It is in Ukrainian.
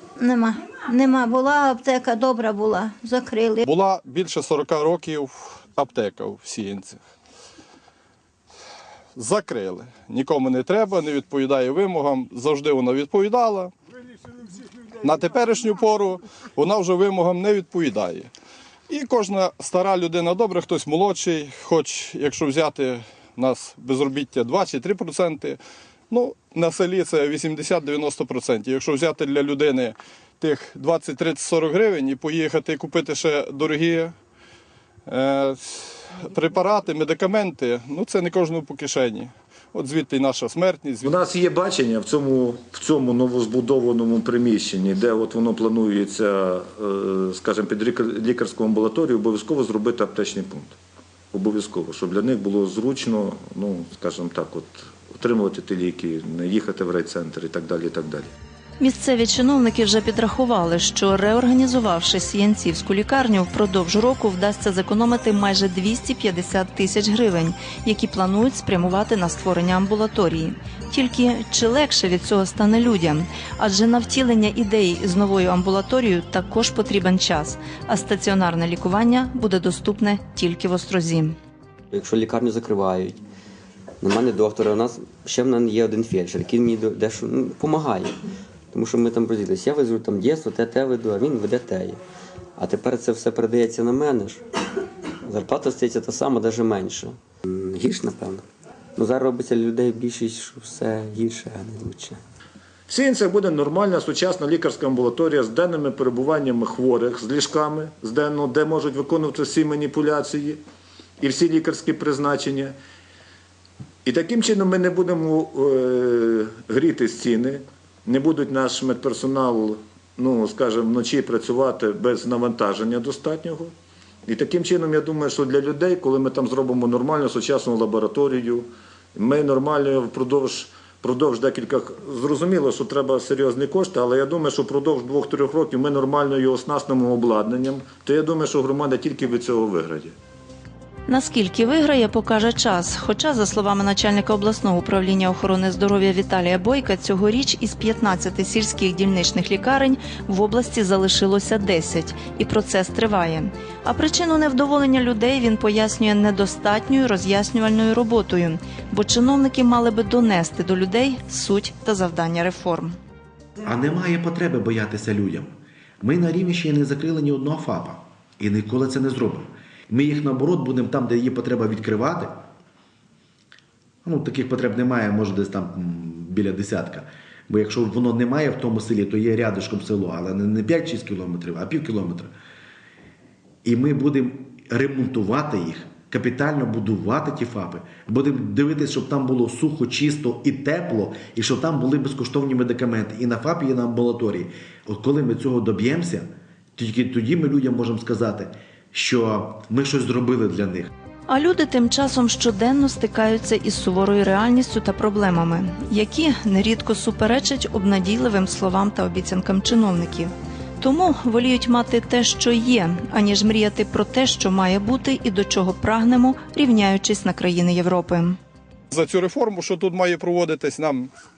Нема. Нема. Була аптека, добра була, закрили. Була більше 40 років аптека в Сіянцях. Закрили. Нікому не треба, не відповідає вимогам. Завжди вона відповідала. На теперішню пору вона вже вимогам не відповідає. І кожна стара людина добре, хтось молодший, хоч якщо взяти у нас безробіття 2 чи 3 проценти, ну на селі це 80-90%. Якщо взяти для людини тих 20, 30, 40 гривень і поїхати купити ще дорогі е, препарати, медикаменти, ну це не кожному по кишені. От звідти наша смертність. У нас є бачення в цьому, в цьому новозбудованому приміщенні, де от воно планується, е, скажімо, під лікарську амбулаторію, обов'язково зробити аптечний пункт. Обов'язково, щоб для них було зручно, ну, скажімо так, от, отримувати ті ліки, не їхати в райцентр і так далі. І так далі. Місцеві чиновники вже підрахували, що реорганізувавши Сіянцівську лікарню, впродовж року вдасться зекономити майже 250 тисяч гривень, які планують спрямувати на створення амбулаторії. Тільки чи легше від цього стане людям? Адже на втілення ідеї з новою амбулаторією також потрібен час, а стаціонарне лікування буде доступне тільки в Острозі. Якщо лікарню закривають, на мене доктора, у нас ще в мене є один фельдшер, який мені дещо ну, допомагає. Тому що ми там розділилися. Я везу там дєство, те, те веду, а він веде теє. А тепер це все передається на мене ж. Зарплата стається та сама, навіть менше. М, Гірш, напевно. Ну, зараз робиться людей більшість, що все гірше, а не лучше. В Сінцях буде нормальна сучасна лікарська амбулаторія з денними перебуваннями хворих, з ліжками, з денно, де можуть виконувати всі маніпуляції і всі лікарські призначення. І таким чином ми не будемо е, гріти стіни, не будуть наш медперсонал, ну, скажімо, вночі працювати без навантаження достатнього. І таким чином, я думаю, що для людей, коли ми там зробимо нормальну сучасну лабораторію, ми нормально впродовж, впродовж декілька зрозуміло, що треба серйозні кошти, але я думаю, що впродовж двох-трьох років ми нормально його оснастимо обладнанням, то я думаю, що громада тільки від цього виграє. Наскільки виграє, покаже час. Хоча, за словами начальника обласного управління охорони здоров'я Віталія Бойка, цьогоріч із 15 сільських дільничних лікарень в області залишилося 10, і процес триває. А причину невдоволення людей він пояснює недостатньою роз'яснювальною роботою, бо чиновники мали би донести до людей суть та завдання реформ. А немає потреби боятися людям. Ми на рівні ще не закрили ні одного ФАПа. І ніколи це не зробимо. Ми їх наоборот будемо там, де є потреба відкривати. Ну, таких потреб немає, може десь там біля десятка. Бо якщо воно немає в тому селі, то є рядишком село, але не не 5-6 кілометрів, а пів кілометра. І ми будемо ремонтувати їх, капітально будувати ті ФАПи. Будемо дивитися, щоб там було сухо, чисто і тепло, і щоб там були безкоштовні медикаменти і на ФАПі, і на амбулаторії. От коли ми цього доб'ємося, тільки тоді ми людям можемо сказати, що ми щось зробили для них. А люди тим часом щоденно стикаються із суворою реальністю та проблемами, які нерідко суперечать обнадійливим словам та обіцянкам чиновників. Тому воліють мати те, що є, аніж мріяти про те, що має бути і до чого прагнемо, рівняючись на країни Європи. За цю реформу, що тут має проводитись, нам